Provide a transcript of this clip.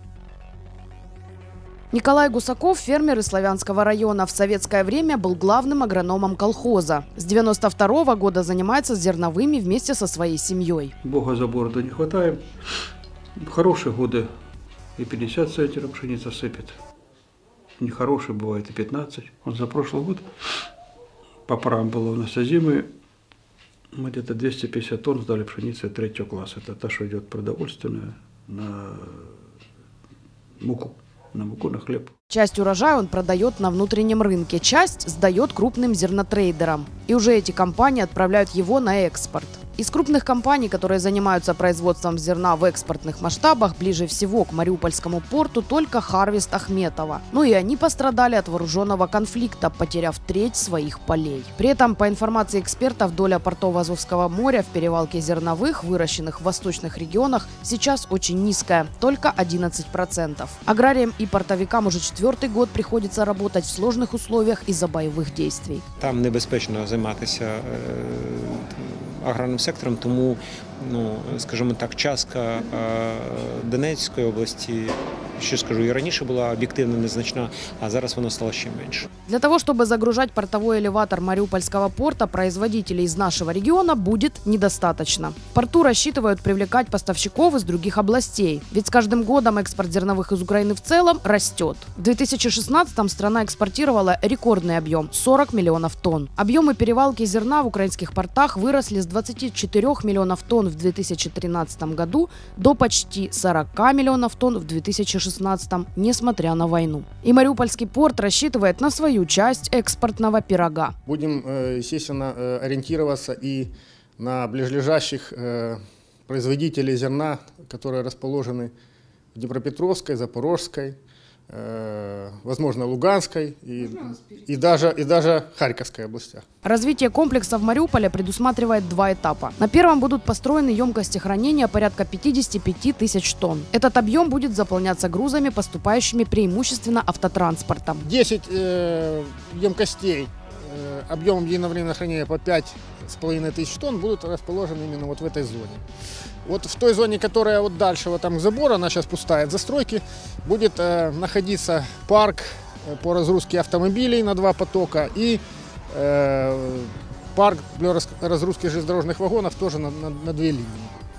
Николай Гусаков, фермер из Славянского района, в советское время был главным агрономом колхоза. С 92 года занимается зерновыми вместе со своей семьей. Бога за бороду не хватает. В хорошие годы и 50 центнеров пшеница сыпет. Нехорошие бывает и 15. Вот за прошлый год по парам было у нас зимы мы где-то 250 тонн сдали пшеницы третьего класса. Это та, что идет продовольственная на муку на муку, на хлеб. Часть урожая он продает на внутреннем рынке, часть сдает крупным зернотрейдерам. И уже эти компании отправляют его на экспорт. Из крупных компаний, которые занимаются производством зерна в экспортных масштабах, ближе всего к Мариупольскому порту только Харвест Ахметова. Ну и они пострадали от вооруженного конфликта, потеряв треть своих полей. При этом, по информации экспертов, доля портов Азовского моря в перевалке зерновых, выращенных в восточных регионах, сейчас очень низкая, только 11%. Аграриям и портовикам уже четвертый год приходится работать в сложных условиях из-за боевых действий. Там небезпечно займатися аграрним сектором, тому ну скажімо так, частка Донецької області. Ще скажу, і раніше була об'єктивно незначна, а зараз вона стала ще менше. Для того, чтобы загружать портовой элеватор Мариупольского порта, производителей из нашего региона будет недостаточно. Порту рассчитывают привлекать поставщиков из других областей. Ведь с каждым годом экспорт зерновых из Украины в целом растет. В 2016-м страна экспортировала рекордный объем – 40 миллионов тонн. Объемы перевалки зерна в украинских портах выросли с 24 миллионов тонн в 2013 году до почти 40 миллионов тонн в 2016 2016 несмотря на войну. И Мариупольский порт рассчитывает на свою часть экспортного пирога. Будем, э, естественно, э, ориентироваться и на ближайших э, производителей зерна, которые расположены в Днепропетровской, Запорожской, возможно, Луганской и, и, даже, и даже Харьковской областях. Развитие комплекса в Мариуполе предусматривает два этапа. На первом будут построены емкости хранения порядка 55 тысяч тонн. Этот объем будет заполняться грузами, поступающими преимущественно автотранспортом. 10 э, емкостей э, объемом единовременного хранения по 5,5 тысяч тонн будут расположены именно вот в этой зоне. Вот в той зоне, которая вот дальше, вот там к забору, она сейчас пустая от застройки, будет э, находиться парк э, по разгрузке автомобилей на два потока и э, парк для разгрузки железнодорожных вагонов тоже на, на, на две линии.